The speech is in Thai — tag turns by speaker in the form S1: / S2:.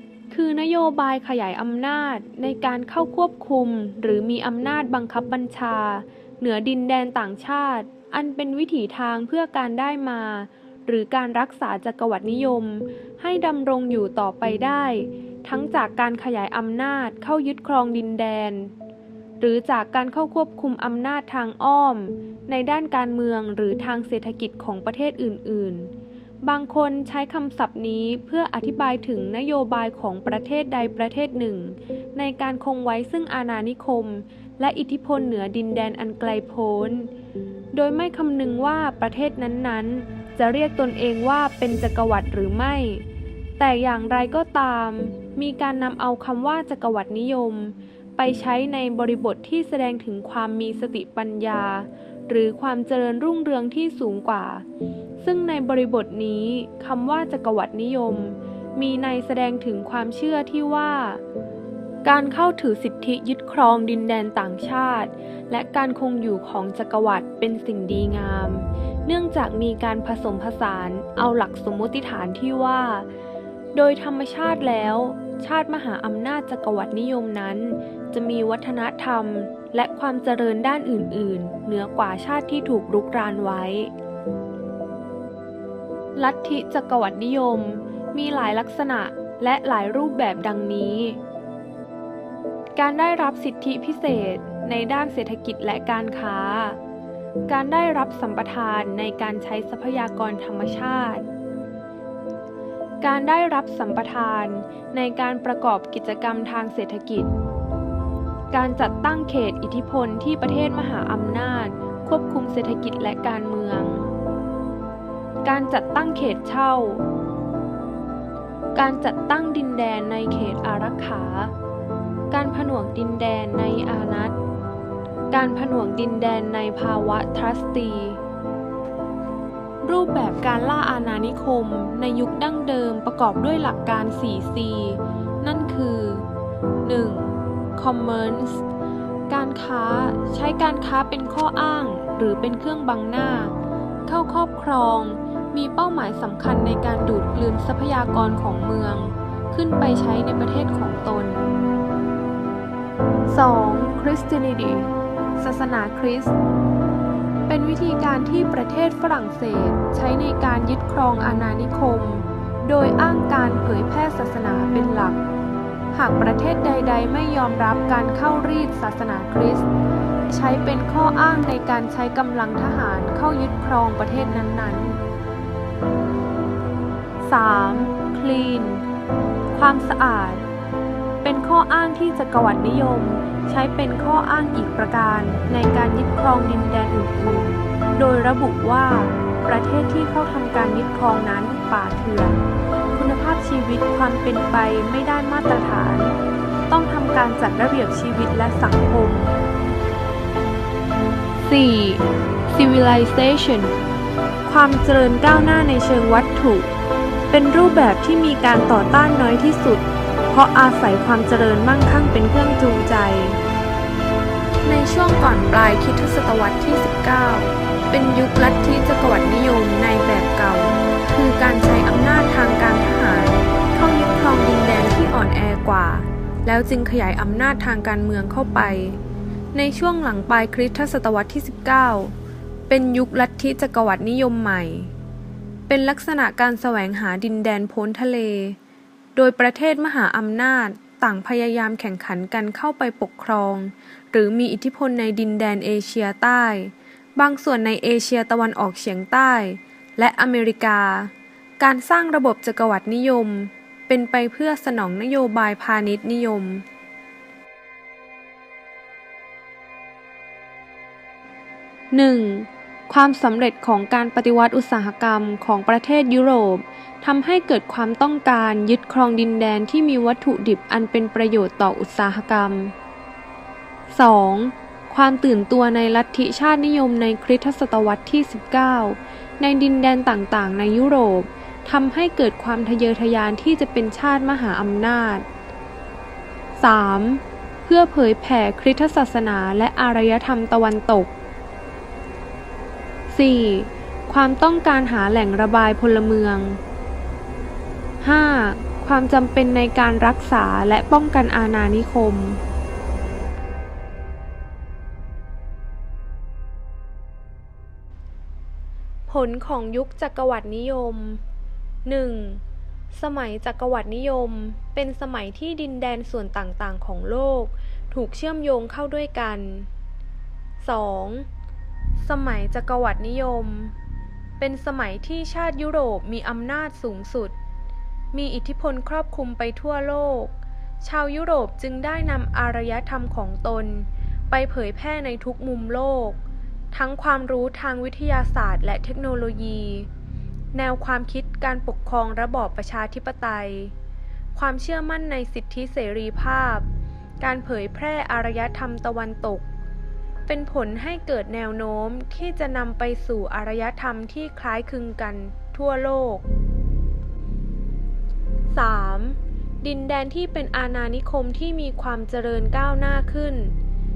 S1: คือนโยบายขยายอำนาจในการเข้าควบคุม หรือมีอำนาจบังคับบัญชา เหนือดินแดนต่างชาติ อันเป็นวิถีทางเพื่อการได้มา หรือการรักษาจักรวรรดินิยม ให้ดำรงอยู่ต่อไปได้ ทั้งจากการขยายอำนาจเข้ายึดครองดินแดน หรือจากการเข้าควบคุมอำนาจทางอ้อม ในด้านการเมืองหรือทางเศรษฐกิจของประเทศอื่น ๆ บางคนใช้คำศัพท์นี้เพื่ออธิบายถึงนโยบายของประเทศใดประเทศหนึ่ง ในการคงไว้ซึ่งอาณานิคม และอิทธิพลเหนือดินแดนอันไกลโพ้น โดยไม่คำนึงว่าประเทศนั้นๆ จะเรียกตนเองว่าเป็นจักรวรรดิหรือไม่ แต่อย่างไรก็ตาม มีการนำเอาคำว่าจักรวรรดินิยม ไปใช้ในบริบทที่แสดงถึงความมีสติปัญญา หรือความเจริญรุ่งเรืองที่สูงกว่า ซึ่งในบริบทนี้คำว่าจักรวรรดินิยม มีในแสดงถึงความเชื่อที่ว่า การเข้าถือสิทธิยึดครองดินแดนต่างชาติ และการคงอยู่ของจักรวรรดิเป็นสิ่งดีงาม เนื่องจากมีการผสมผสานเอาหลักสมมติฐานที่ว่า โดยธรรมชาติแล้ว ชาติมหาอำนาจจักรวรรดินิยมนั้น จะมีวัฒนธรรม และความเจริญด้านอื่น ๆ เหนือกว่าชาติที่ถูกรุกรานไว้ ลัทธิจักรวรรดินิยม มีหลายลักษณะและหลายรูปแบบดังนี้ การได้รับสิทธิพิเศษในด้านเศรษฐกิจและการค้า การได้รับสัมปทานในการใช้ทรัพยากรธรรมชาติ การได้รับสัมปทานในการประกอบกิจกรรมทางเศรษฐกิจ การจัดตั้งเขตอิทธิพลที่ประเทศมหาอำนาจ ควบคุมเศรษฐกิจและการเมือง การจัดตั้งเขตเช่า การจัดตั้งดินแดนในเขตอารักขา การผนวกดินแดนในอานัตการผนวกดินแดนในภาวะทรัสตี รูปแบบการล่าอาณานิคมในยุคดั้งเดิมประกอบด้วยหลักการ 4C Commerce การค้าใช้การค้าเป็นข้ออ้างหรือเป็นเครื่องบังหน้า เข้าครอบครอง มีเป้าหมายสำคัญในการดูดกลืนทรัพยากรของเมือง ขึ้นไปใช้ในประเทศของตน 2. Christianity ศาสนาคริสต์เป็นวิธีการที่ประเทศฝรั่งเศสใช้ในการยึดครองอาณานิคม โดยอ้างการเผยแพร่ศาสนาเป็นหลัก หากประเทศใด ๆ ไม่ยอมรับการเข้ารีดศาสนาคริสต์ใช้เป็นข้ออ้างในการใช้กำลังทหารเข้ายึดครองประเทศนั้นๆ 3. Clean ความสะอาด เป็นข้ออ้างที่จักรวรรดินิยม ใช้เป็นข้ออ้างอีกประการในการยึดครองดินแดนอื่นๆ โดยระบุว่าประเทศที่เข้าทำการยึดครองนั้นป่าเถื่อน คุณภาพชีวิตความเป็นไปไม่ได้มาตรฐาน ต้องทำการจัดระเบียบชีวิตและสังคม 4. civilization ความเจริญก้าวหน้าในเชิงวัตถุ เป็นรูปแบบที่มีการต่อต้านน้อยที่สุด เพราะอาศัยความเจริญมั่งคั่งเป็นเครื่องจูงใจ ในช่วงก่อนปลายคริสตศตวรรษที่ 19 เป็นยุคลัทธิจักรวรรดินิยมในแบบเก่า คือการใช้อำนาจทางการทหารเข้ายึดครองดินแดนที่อ่อนแอกว่า แล้วจึงขยายอำนาจทางการเมืองเข้าไป ในช่วงหลังปลายคริสตศตวรรษที่ 19 เป็นยุคลัทธิจักรวรรดินิยมใหม่ เป็นลักษณะการแสวงหาดินแดนพ้นทะเล โดยประเทศมหาอำนาจต่างพยายามแข่งขันกันเข้าไปปกครอง หรือมีอิทธิพลในดินแดนเอเชียใต้ บางส่วนในเอเชียตะวันออกเฉียงใต้ และอเมริกา การสร้างระบบจักรวรรดินิยม เป็นไปเพื่อสนองนโยบายพาณิชย์นิยม 1. ความสำเร็จของการปฏิวัติอุตสาหกรรมของประเทศยุโรปทำให้เกิดความต้องการยึดครองดินแดนที่มีวัตถุดิบอันเป็นประโยชน์ต่ออุตสาหกรรม 2. ความตื่นตัวในลัทธิชาตินิยมในคริสตศตวรรษที่ 19 ในดินแดนต่างๆ ในยุโรปทำให้เกิดความทะเยอทะยานที่จะเป็นชาติมหาอำนาจ 3. เพื่อเผยแผ่คริสตศาสนาและอารยธรรมตะวันตก 4. ความต้องการหาแหล่งระบายพลเมือง 5. ความจำเป็นในการรักษาและป้องกันอาณานิคม ผลของยุคจักรวรรดินิยม 1. สมัยจักรวรรดินิยม เป็นสมัยที่ดินแดนส่วนต่างๆ ของโลก ถูกเชื่อมโยงเข้าด้วยกัน 2. สมัยจักรวรรดินิยม เป็นสมัยที่ชาติยุโรปมีอำนาจสูงสุด มีอิทธิพลครอบคลุมไปทั่วโลก ชาวยุโรปจึงได้นำอารยธรรมของตน ไปเผยแพร่ในทุกมุมโลก ทั้งความรู้ทางวิทยาศาสตร์ และเทคโนโลยี แนวความคิดการปกครองระบอบประชาธิปไตย ความเชื่อมั่นในสิทธิเสรีภาพ การเผยแพร่อารยธรรมตะวันตก เป็นผลให้เกิดแนวโน้มที่จะนำไปสู่อารยธรรมที่คล้ายคลึงกันทั่วโลก 3. ดินแดนที่เป็นอาณานิคมที่มีความเจริญก้าวหน้าขึ้น